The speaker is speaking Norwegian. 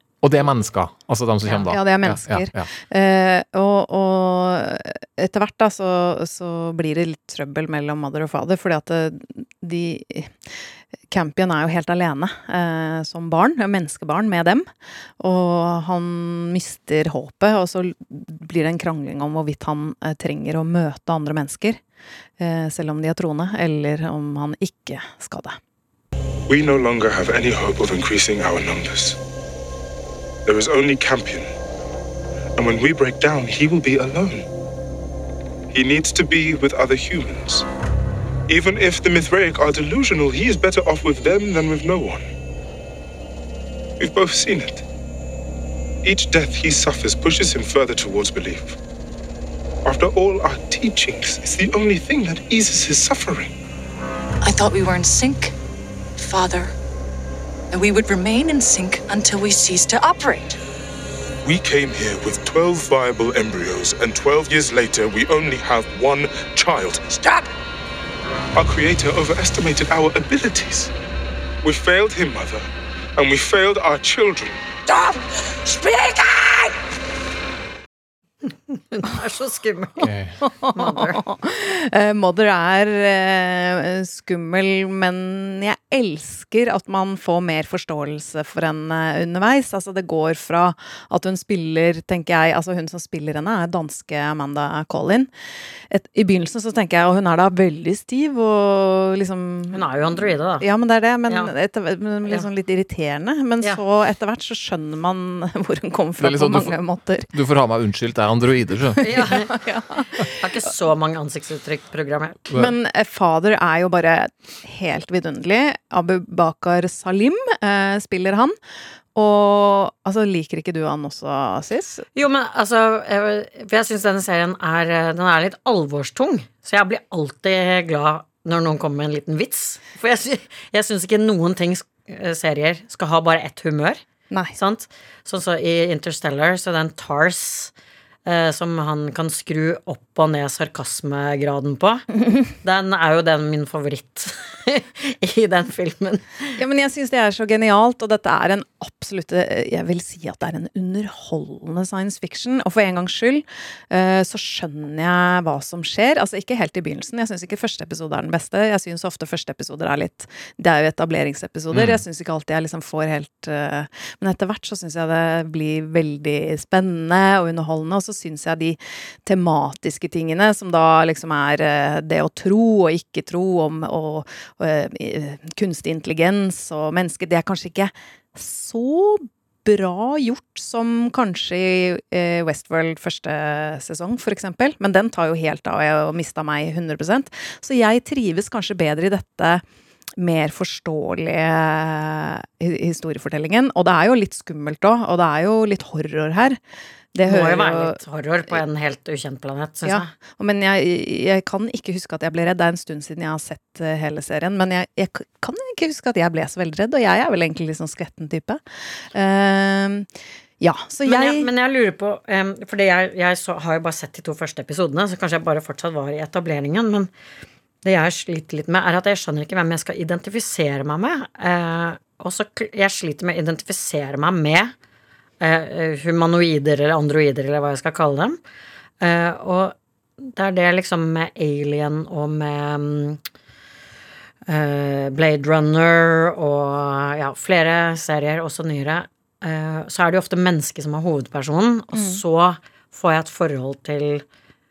Og det er mennesker, altså de som Ja. kommer da. Ja, det er mennesker. Ja, ja, Eh, og, og etter hvert da så, så blir det litt trøbbel mellom mother og father, fordi at eh, de Campion er jo helt alene eh, som barn, menneskebarn, med dem. Og han mister håpet, og så blir det en krangling om hvorvidt han eh, trenger å møte andre mennesker, eh, selv om de er troende, eller om han ikke skal det. We no longer have any hope of increasing our numbers. There is only Campion. And when we break down, he will be alone. He needs to be with other humans. Even if the Mithraic are delusional, he is better off with them than with no one. We've both seen it. Each death he suffers pushes him further towards belief. After all our teachings, it's the only thing that eases his suffering. I thought we were in sync, Father. That we would remain in sync until we cease to operate. We came here with 12 viable embryos, and 12 years later, we only have one child. Stop! Our creator overestimated our abilities. We failed him, Mother, and we failed our children. Stop speaking! Hun er så skummel. Okay. Mother. Eh, Mother er eh, skummel, men jeg elsker at man får mer forståelse for henne underveis. Altså, det går fra at hun spiller, tenker jeg Altså, hun som spiller henne, er danske Amanda Collin. Et, I begynnelsen så tenker jeg Og hun er da veldig stiv og liksom Hun er jo androide, da. Ja, men det er det. Men Ja. etter, men liksom litt irriterende. Men Ja. så etter hvert så skjønner man hvor hun kommer fra er på mange du får- måter. Du får ha meg unnskyldt, det er androider, så. Ja. Jeg har ikke så mange ansiktsuttrykk programmert. Men eh, fader er jo bare helt vidunderlig. Abu Bakar Salim eh, spiller han. Og altså, liker ikke du han også, Sis? Jo, men altså jeg- jeg syns denne serien er eh, Den er litt alvorstung. Så jeg blir alltid glad når noen kommer med en liten vits. For jeg, jeg syns ikke noen ting eh, serier skal ha bare ett humør. Nei. Sant? Sånn så i Interstellar så er det en Tars eh, som han kan skru opp og ned sarkasmegraden på. Den er jo den min favoritt i den filmen. Ja, men jeg syns det er så genialt, og dette er en absolutt Jeg vil si at det er en underholdende science fiction. Og for en gangs skyld eh, så skjønner jeg hva som skjer. Altså ikke helt i begynnelsen. Jeg syns ikke første episode er den beste. Jeg syns ofte første episoder er litt Det er jo etableringsepisoder. Mm. Jeg syns ikke alltid jeg liksom får helt eh, Men etter hvert så syns jeg det blir veldig spennende og underholdende, og så syns jeg de tematiske tingene, som da liksom er eh, det å tro og ikke tro om og, og eh, kunstig intelligens og mennesker, det er kanskje ikke så bra gjort som kanskje i eh, Westworld første sesong, eksempel. Men den tar jo helt av og mista meg 100% Så jeg trives kanskje bedre i dette mer forståelige historiefortellingen. Og det er jo litt skummelt òg, og det er jo litt horror her. Det Det må jo være litt horror på en helt ukjent planet, syns ja, jeg. men jeg, jeg kan ikke huske at jeg ble redd. Det er en stund siden jeg har sett eh, hele serien. Men jeg, jeg kan ikke huske at jeg ble så veldig redd, og jeg er vel egentlig litt sånn skvetten type. Uh, ja, så Men jeg, jeg, men jeg lurer på um, Fordi jeg, jeg så, har jo bare sett de to første episodene, så kanskje jeg bare fortsatt var i etableringen. Men det jeg sliter litt med, er at jeg skjønner ikke hvem jeg skal identifisere meg med. Eh, og så jeg sliter med å identifisere meg med humanoider eller androider, eller hva jeg skal kalle dem. Eh, og det er det liksom med Alien og med mm, eh, Blade Runner og ja, flere serier, også nyere, eh, så er det jo ofte mennesket som er hovedpersonen, og Mm. så får jeg et forhold til